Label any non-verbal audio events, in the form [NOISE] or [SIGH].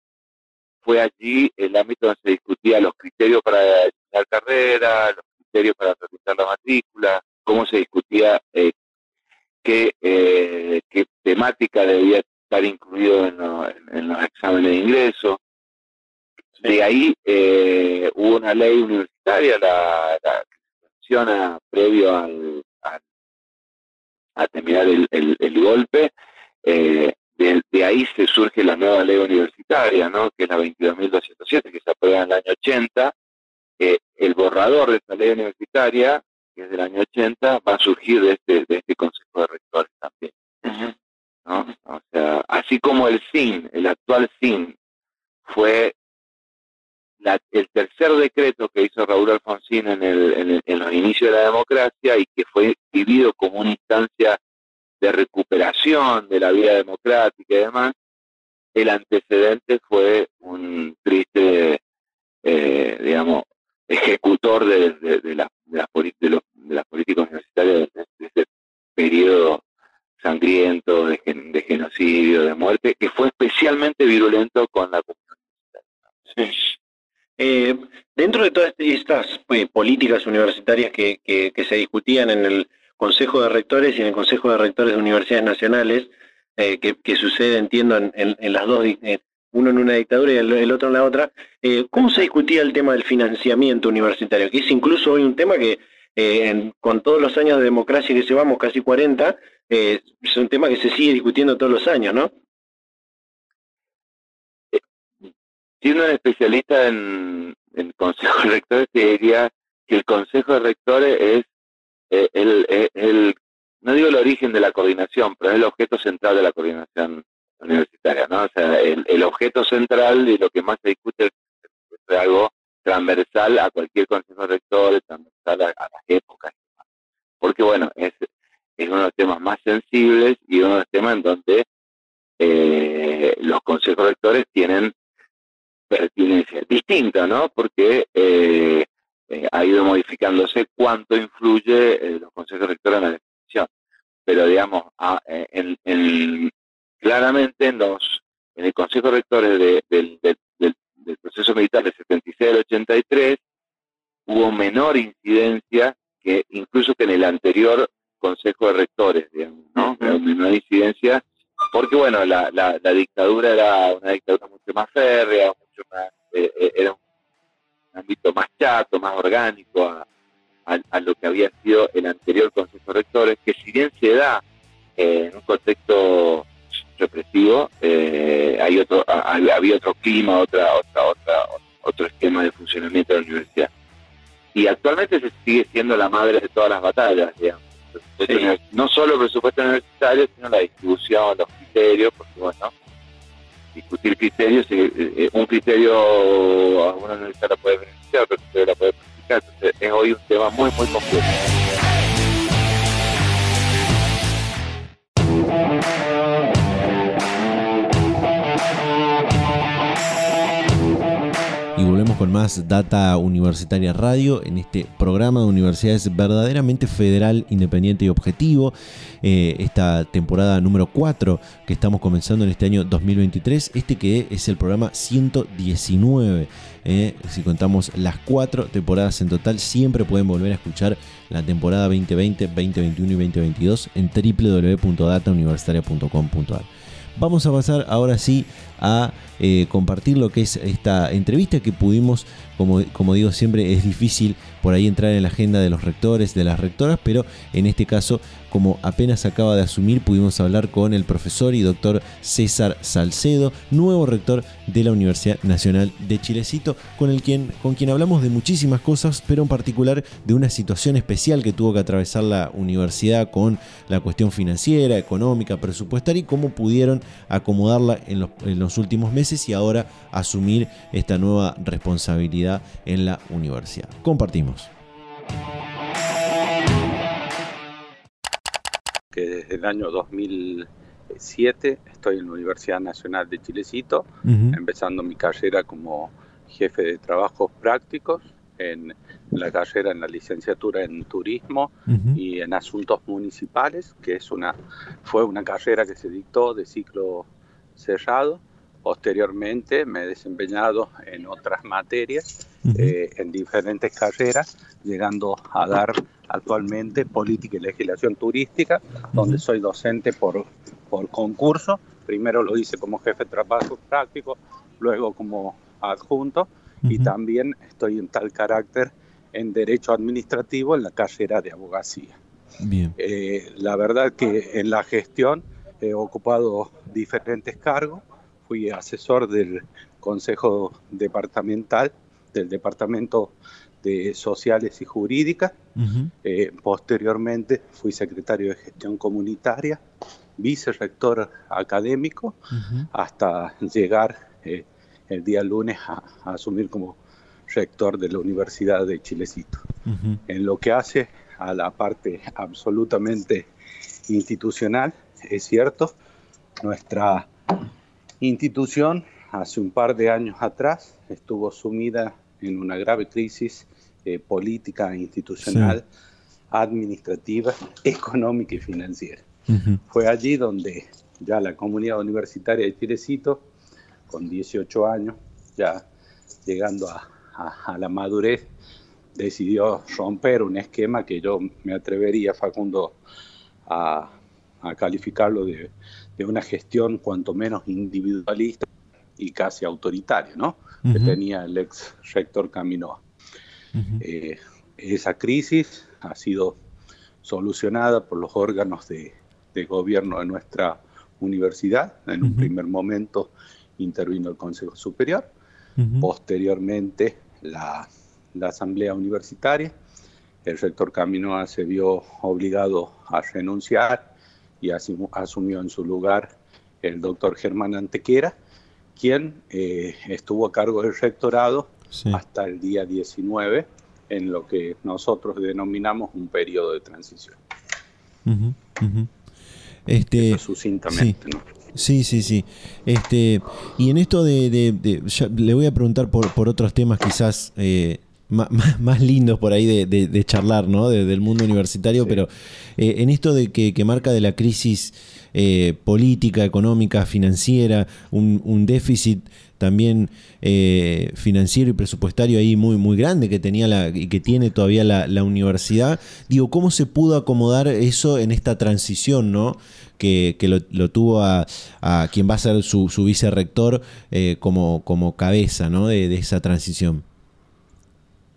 fue allí el ámbito donde se discutía los criterios para diseñar carrera, los criterios para realizar la matrícula, cómo se discutía eh, qué, eh, qué temática debía estar incluido en, los exámenes de ingreso. De ahí eh, hubo una ley universitaria, la, que se menciona previo al, a terminar el, golpe. Eh, de, ahí se surge la nueva ley universitaria, ¿no? que es la 22.207, que se aprueba en el año 80. el borrador de esta ley universitaria que es del año 80, va a surgir de este, de este Consejo de Rectores también. O sea, así como el SIN, el actual SIN, fue el tercer decreto que hizo Raúl Alfonsín en, el, en, los inicios de la democracia y que fue vivido como una instancia de recuperación de la vida democrática y demás, el antecedente fue un triste, eh, digamos, ejecutor de, de, la, de, de, de las políticas universitarias de, ese periodo sangriento, de, genocidio, de muerte, que fue especialmente virulento con la comunidad universitaria. Eh, dentro de todas estas pues, políticas universitarias que, que, se discutían en el Consejo de Rectores y en el Consejo de Rectores de Universidades Nacionales, eh, que, sucede, entiendo, en, en, las dos, eh, uno en una dictadura y el, otro en la otra, ¿cómo se discutía el tema del financiamiento universitario? Que es incluso hoy un tema que eh, con todos los años de democracia que llevamos, casi 40, eh, es un tema que se sigue discutiendo todos los años, ¿no? Siendo un especialista en, en Consejo de Rectores, te diría que el Consejo de Rectores es eh, el, no digo el origen de la coordinación, pero es el objeto central de la coordinación universitaria, ¿no? O sea, el, el objeto central y lo que más se discute es algo transversal a cualquier consejo rector, transversal a, las épocas. Porque bueno, es, es uno de los temas más sensibles y uno de los temas en donde eh, los consejos rectores tienen pertinencia. Distinto, ¿no? Porque eh, eh, ha ido modificándose cuánto influye eh, los consejos rectores en la decisión. Pero, digamos, a, en, en, claramente en, los, en el consejo de, del, del, del, proceso militar del 76 al 83 hubo menor incidencia que incluso que en el anterior consejo de rectores, digamos, ¿no? Menor incidencia porque bueno, la, la, la, dictadura era una dictadura mucho más férrea, mucho más, eh, eh, era un ámbito más chato, más orgánico a, a, lo que había sido el anterior Consejo de Rectores, que si bien se da eh, en un contexto represivo, hay otro, había otro clima, otra, otra, otra, otro esquema de funcionamiento de la universidad. Y actualmente se sigue siendo la madre de todas las batallas, digamos. No solo el presupuesto universitario, sino la distribución, los criterios, porque bueno, discutir criterios, eh, eh, un criterio a una universidad la puede beneficiar, otro la puede perjudicar, entonces es hoy un tema muy, muy complejo. Más Data Universitaria Radio en este programa de universidades verdaderamente federal, independiente y objetivo. Eh, esta temporada número 4 que estamos comenzando en este año 2023, este que es el programa 119. Eh, si contamos las cuatro temporadas en total, siempre pueden volver a escuchar la temporada 2020, 2021 y 2022 en www.datauniversitaria.com.ar. Vamos a pasar ahora sí a eh, compartir lo que es esta entrevista que pudimos, como, como digo siempre, es difícil por ahí entrar en la agenda de los rectores, de las rectoras, pero en este caso, como apenas acaba de asumir, pudimos hablar con el profesor y doctor César Salcedo, nuevo rector de la Universidad Nacional de Chilecito, con, el quien, con quien hablamos de muchísimas cosas, pero en particular de una situación especial que tuvo que atravesar la universidad con la cuestión financiera, económica, presupuestaria y cómo pudieron acomodarla en los, en los últimos meses y ahora asumir esta nueva responsabilidad en la universidad. Compartimos. Que desde el año 2007 estoy en la Universidad Nacional de Chilecito, empezando mi carrera como jefe de trabajos prácticos en la carrera en la licenciatura en turismo y en asuntos municipales, que es una fue una carrera que se dictó de ciclo cerrado. Posteriormente me he desempeñado en otras materias, eh, en diferentes carreras, llegando a dar actualmente política y legislación turística, donde soy docente por, por concurso. Primero lo hice como jefe de trabajo práctico, luego como adjunto y también estoy en tal carácter en derecho administrativo en la carrera de abogacía. Bien. Eh, la verdad que en la gestión he ocupado diferentes cargos, fui asesor del Consejo Departamental, del Departamento de Sociales y Jurídicas, eh, posteriormente fui secretario de Gestión Comunitaria, vicerrector académico, hasta llegar eh, el día lunes a, asumir como rector de la Universidad de Chilecito. En lo que hace a la parte absolutamente institucional, es cierto, nuestra institución hace un par de años atrás estuvo sumida en una grave crisis eh, política, institucional, administrativa, [LAUGHS] económica y financiera. Fue allí donde ya la comunidad universitaria de Chilecito con 18 años, ya llegando a, la madurez, decidió romper un esquema que yo me atrevería, Facundo, a, calificarlo de, una gestión cuanto menos individualista y casi autoritaria, ¿no? Que tenía el ex rector Caminoa. Eh, esa crisis ha sido solucionada por los órganos de, gobierno de nuestra universidad. En un primer momento intervino el Consejo Superior, posteriormente la, Asamblea Universitaria, el rector Caminoa se vio obligado a renunciar y asumió en su lugar el doctor Germán Antequera, quien eh, estuvo a cargo del rectorado hasta el día 19, en lo que nosotros denominamos un periodo de transición. Este, sucintamente, ¿no? Sí, sí, sí. Este, y en esto de, le voy a preguntar por, por otros temas quizás eh, más, lindos por ahí de, charlar, ¿no? del mundo universitario, pero eh, en esto de que, marca de la crisis eh, política, económica, financiera, un, déficit también eh, financiero y presupuestario ahí muy, muy grande que tenía la, y que tiene todavía la, universidad. Digo, ¿cómo se pudo acomodar eso en esta transición, ¿no? Que, lo, tuvo a, quien va a ser su, su vicerrector como, como cabeza ¿no? de esa transición.